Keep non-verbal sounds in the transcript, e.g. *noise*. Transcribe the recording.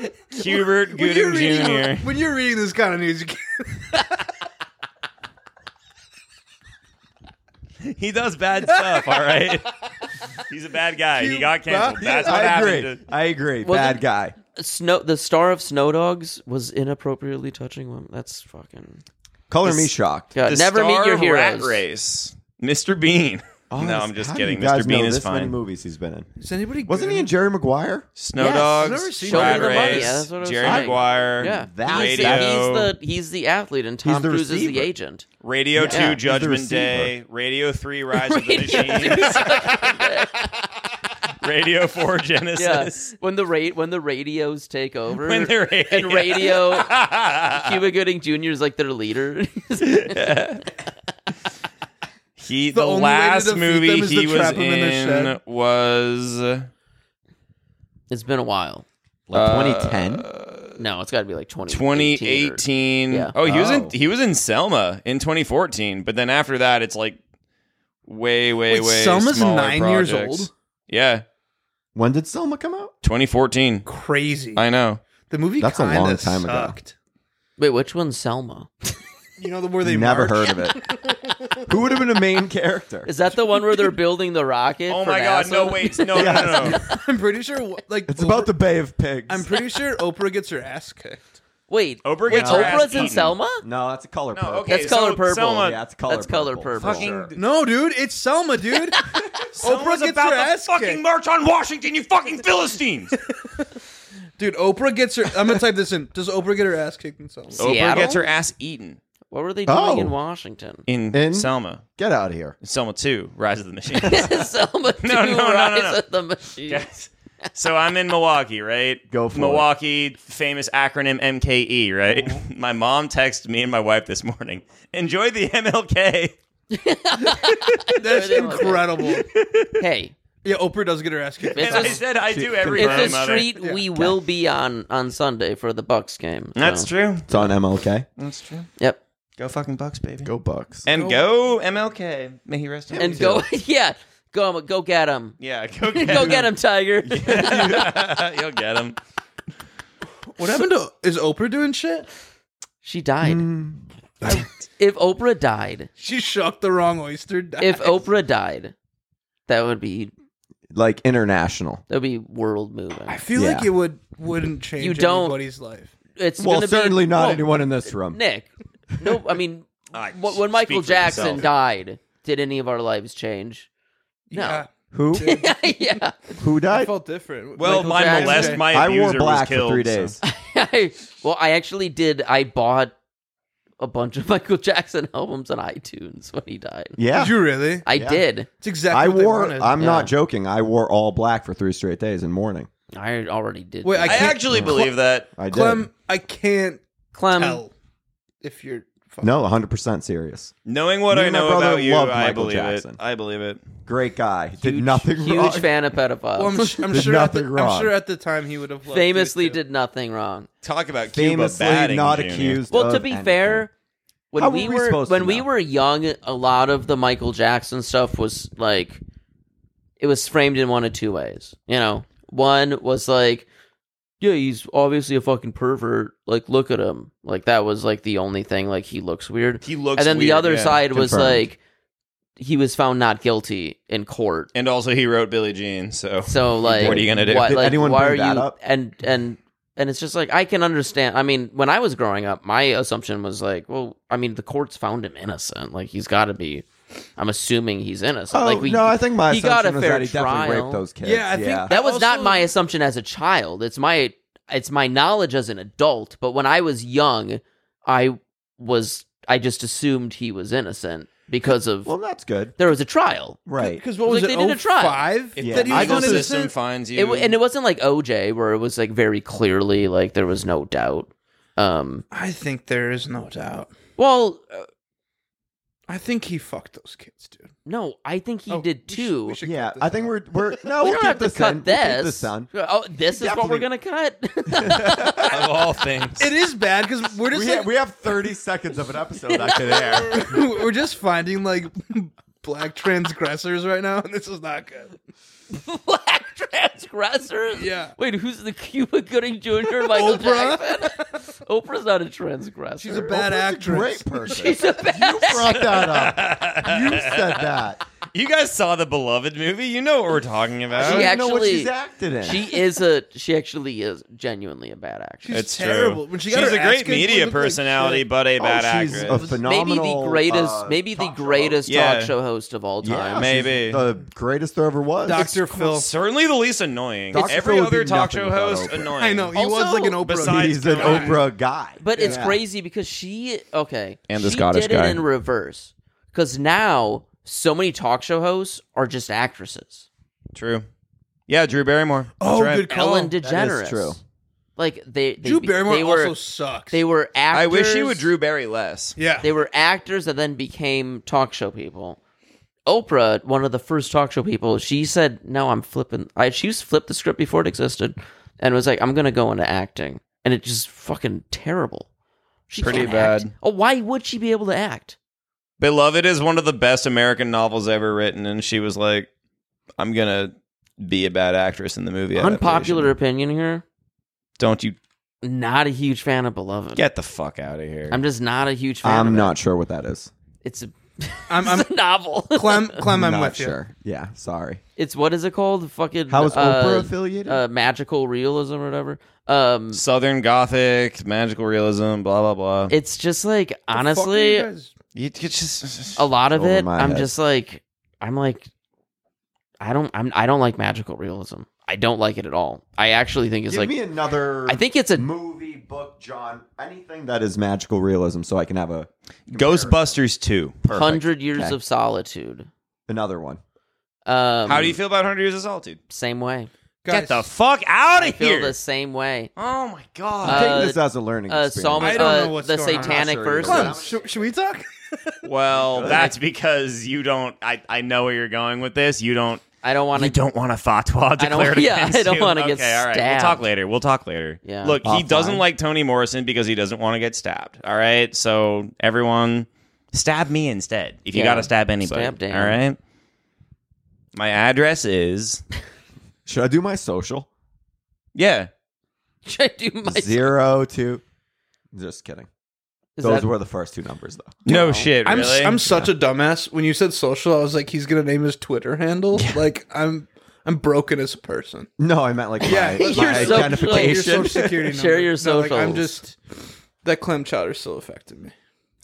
Jr. Hubert When you're, Gooding reading, *laughs* Jr. when you're reading this kind of news, you can't. *laughs* He does bad stuff, all right? He's a bad guy. he got canceled. That's what I happened. agree. to- I agree. Well, Bad then- guy. *laughs* Snow the star of Snow Dogs was inappropriately touching women. That's fucking Color me shocked. God, the never star meet your of Rat heroes. Race, Mr. Bean. no, this- I'm just Oh, how do kidding. You guys Mr. Bean know is this Many fine. movies he's been in. Is anybody? Wasn't he good? in Jerry Maguire? Snow Yes. I've never Dogs, seen Show Rat Show Me the Money. Race, Yeah, that's what I was Jerry saying. Maguire, Yeah. That- he's, Radio, the, he's the he's the athlete and Tom the Cruise is the receiver. agent. Radio Yeah. He's the 2 Judgment receiver. Day, Radio 3 Rise of Radio the Machines, *laughs* Radio 4 *laughs* Yeah. Genesis. When the rate when the radios take over When they're *laughs* and radio Cuba Gooding Jr. is like their leader. *laughs* He The the, only way to last defeat movie them is to he was trap 'em in their in shed. was it's been a while. Like 2010. No, it's got to be like 2018. 2018. Yeah. Oh, he was in Oh. he was in Selma in 2014, but then after that it's like way way Wait, way Selma's smaller nine years projects. old? Yeah. When did Selma come out? 2014. Crazy. I know. the movie That's a kinda long time ago. sucked. Wait, which one's Selma? You know the where they Never march? heard of it. Who would have been a main character? Is that the one where they're building the rocket? *laughs* Oh for my god! NASA? No, wait, no, no, no, no. *laughs* I'm pretty sure like It's about Oprah- the Bay of Pigs. I'm *laughs* pretty sure Oprah gets her ass kicked. Wait, wait, Oprah gets her Oprah's ass in eaten. Selma. no, that's a color No, purple. okay. That's color Sel- purple. Selma, Yeah, it's color That's color purple. for fucking sure. No, dude, it's Selma, dude. Selma's Oprah gets about her the ass fucking kicked. march on Washington. You fucking Philistines. dude, Oprah gets her. I'm gonna type this in. Does Oprah get her ass kicked in Selma? *laughs* Seattle? ass eaten What were they doing Oh. in Washington? in, In- Selma. Get out of here. Selma Two: Rise of *laughs* the Machines. Selma *laughs* two No, no, no, no, Rise no. of the Machine. Yes. So I'm in Milwaukee, right? Go for it. Milwaukee, famous acronym MKE, Mm-hmm. right? *laughs* My mom texted me and my wife this morning. Enjoy the MLK. That's There they are. incredible. *laughs* Hey, Yeah, Oprah does get her ass kicked. It's And a I s- said I do every it's day, a mother. street we will be on on Sunday for the Bucks game. so- That's true. It's on MLK. That's true. Yep. Go fucking Bucks, baby. Go Bucks. And go MLK. May he rest in And peace. go, *laughs* yeah, go, go get him. *laughs* Yeah, go get Go him. get him, *laughs* Tiger. You'll get him. What happened to? Is Oprah doing shit? She died. if Oprah died, She shucked the wrong oyster. Died. if Oprah died, that would be like international. that would be world moving. I feel Yeah. like it would wouldn't change You don't- anybody's life. It's Well, gonna certainly be, not well, anyone in this room. Nick, no, I mean, *laughs* I wh- when speak Michael for Jackson myself. died, did any of our lives change? *laughs* No. Yeah, Who? yeah, Who I died? felt different. Well, Michael my Jackson. molest, my I abuser wore black was killed. for three so- *laughs* days. I, well, I actually did. I bought a bunch of *laughs* Michael Jackson albums on iTunes when he died. Yeah. did you really? I Yeah. did. It's exactly. I what they wore, wanted. I'm Yeah. not joking. I wore all black for three straight days in mourning. I already did. Wait, that. I I can't- actually believe that. I did. Clem. I can't Clem, tell if you're. fucking- No, 100% serious. Knowing what Me I and my know brother about you, loved I Michael believe Jackson. it. I believe it. Great guy. He did huge- nothing Huge wrong. fan of pedophiles. Well, *laughs* *laughs* I'm, sh- I'm Did sure. At the, nothing wrong. I'm sure at the time he would have loved you, famously too. did nothing wrong. Talk about Famously Cuba batting not Junior. accused Well, to of be anything. fair, when How we were we were supposed to when we know? were young, a lot of the Michael Jackson stuff was like it was framed in one of two ways. You know, one was like, yeah, he's obviously a fucking pervert. Like, look at him. Like that was like the only thing. Like he looks weird. He looks. and then the weird, other yeah. side was Confirmed. like he was found not guilty in court. and also he wrote Billie Jean. So So like, What are you gonna do? What, Did like, anyone why bring are that you? up? And and and it's just like I can understand. I mean, when I was growing up, my assumption was like, well, I mean, the courts found him innocent. Like he's got to be. I'm assuming he's innocent. Oh, like we, no, I think my he got a assumption was fair that he definitely trial. raped those kids. Yeah, I think that was not Also- my assumption as a child. It's my it's my knowledge as an adult. But when I was young, I was I just assumed he was innocent because of Well, that's good. there was a trial. Right. Because what was Like, it? they did a trial. 05? if the Yeah. That he was legal innocent? system finds you, It, w- and it wasn't like OJ where it was like very clearly like there was no doubt. Um, I think there is no doubt. well, uh, I think he fucked those kids, dude. no, I think he Oh, did we should- too. we should Yeah, cut this I think out. we're we're no. We we'll don't keep have to this in. cut We'll keep this. this in. Oh, this is what we're gonna cut. *laughs* *laughs* of all things, It is bad because we're just We like, have, we have 30 seconds of an episode that could air. *laughs* we're just finding like *laughs* black transgressors right now, and this is not good. Black transgressors. Yeah. Wait, who's the Cuba Gooding Jr. *laughs* Michael Oprah. Jackson? *laughs* Oprah's not a transgressor. She's a bad actress. *laughs* Great *laughs* person. She's a bad. brought that up. You said that. *laughs* you guys saw the Beloved movie. You know what we're talking I about. don't She even know what actually- she's acted in. She is a. She actually is genuinely a bad actress. She's It's terrible. true. When she got She's her a ass great kicked, she media looked like personality, shit. but a Oh, bad she's actress. a phenomenal. maybe the greatest. uh, maybe the talk show greatest Yeah. talk show host of all host. Yeah, time. she's Maybe. the greatest there ever was. Doctor Phil. Certainly the least annoying. Dr. Every Phil would other be talk nothing show without host, Oprah. annoying. I know he was Also, like an Oprah. besides- He's an God. Oprah guy. But it's Yeah. crazy because she okay, And the she Scottish did guy. it in reverse because now so many talk show hosts are just actresses. True. Yeah, Drew Barrymore. oh, That's right. good call. Ellen is DeGeneres, true. Like they, they Drew be- Barrymore they were also sucks. they were actors. I wish he would Drew Barry less. yeah, They were actors that then became talk show people. Oprah, one of the first talk show people, she said, "No, I'm flipping." I she was flipped the script before it existed, and was like, "I'm gonna go into acting," and it just fucking terrible. She Pretty can't act. bad. Oh, why would she be able to act? Beloved is one of the best American novels ever written, and she was like, "I'm gonna be a bad actress in the movie. Unpopular adaptation. opinion here. Don't you Not a huge fan of Beloved. get the fuck out of here? I'm just not a huge fan. of I'm it. not sure what that is. It's a, *laughs* I'm, I'm it's a novel. Clem. Clem, I'm not with you. sure. Yeah, sorry. *laughs* it's what is it called? Fucking How is Oprah uh, affiliated? uh, magical realism or whatever. Um, Southern Gothic, magical realism, blah blah blah. it's just like The fuck are honestly, you guys- You- you just a lot of Over it. my I'm head. just like, I'm like, I don't, I'm, I don't like magical realism. I don't like it at all. I actually think it's Give like, me another. I think it's a movie, book, John, anything that is magical realism, so I can have a Ghostbusters two. Perfect. hundred years Okay. of solitude. another one. Um, How do you feel about Hundred Years of Solitude? Same way. Guys, Get the fuck out I of feel here! the same way. Oh my Uh, god! Take this as a learning Uh, experience. Psalm, I don't know uh, what's the going on. satanic Sure, you verse. Clem, sh- should we talk? well, that's because you don't. I, I know where you're going with this. You don't. I don't want You *laughs* to. don't want a fatwa I don't- *laughs* declared yeah, against I don't you. wanna okay, get all right. We'll stabbed. talk later. We'll talk later. Yeah. Look, he Offline. doesn't like Tony Morrison because he doesn't want to get stabbed. All right. So everyone, stab me instead. If you Yeah. got to stab anybody. Stab Dan. All right. My address is Should I do my social? yeah. Should I do my? *laughs* Zero two. Just kidding. is Those that- were the first two numbers, though. No shit. I'm Really. I'm such a dumbass. When you said social, I was like, he's gonna name his Twitter handle. Like I'm I'm broken as a person. No, I meant like Yeah, my, you're my so- Like, your identification. social security number. Share your No, like, I'm socials. just that Clem chowder still affected me.